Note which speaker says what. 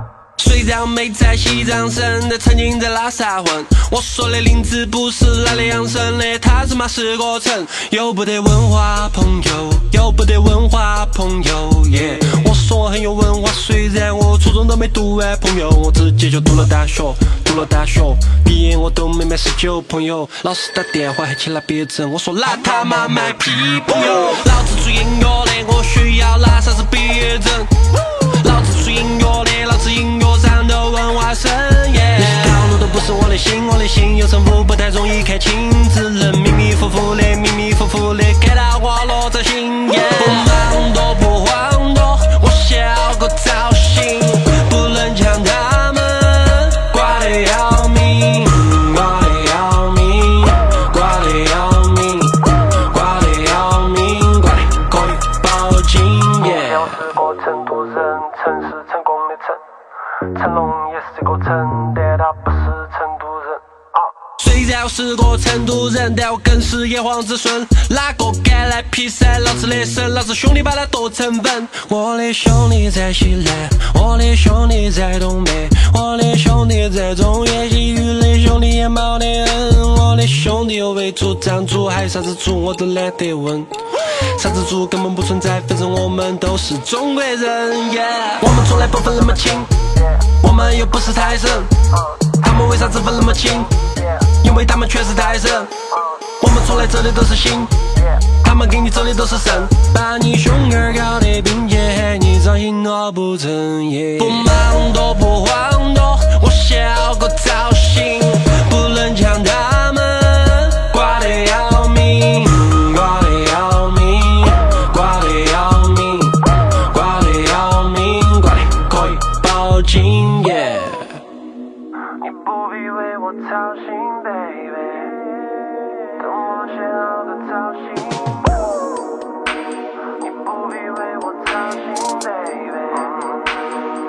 Speaker 1: 虽然没在西藏生，但曾经在拉萨混。我说的林子不是哪里养生的，他是马是个城，有不得文化朋友，有不得文化朋友耶。我说我很有文化，虽然我初中都没读完，朋友，我直接就读了大学，读了大学，毕业我都没满十九，朋友，老师打电话还去拿别针，我说拿他妈卖批，朋友，老子做音乐的，我需要拿啥子别人？老子做音乐的，老子音乐上的文化生耶。那些套路都不是我的心，我的心有城府，不太容易看清，只能迷迷糊糊的，迷迷糊糊的看到花落在心耶。不忙多不慌多，我笑个造型，不能将他们挂得要命，挂得要命，挂得要命，挂得要命，挂得可以报警耶。我是个成都人，城是成功的成，成龙也是个成，但他不是成都人。啊。虽然我是个成都人，但我更是炎黄子孙。哪个敢来劈山，老子的神，老子兄弟把他剁成粉。我的兄弟在西南，我的兄弟在东北，我的兄弟在中原西域的兄弟也没得恩。我的兄弟有喂猪、长猪，还有啥子猪我都懒得问。啥子猪根本不存在，反正我们都是中国人，yeah。我们从来不分那么清，我们又不是泰神，他们为啥子分那么清？因为他们全是泰神，我们从来走的都是心，他们给你走的都是肾，把你胸儿搞得并肩，喊你伤心我不成，yeah。不忙多不慌多，我笑个造型，不能将他们挂得要命，挂得要命，挂得要命，挂得要命，挂得可以报警耶。你不必为我操心，baby，等我写好的造型。你不必为我操心，baby，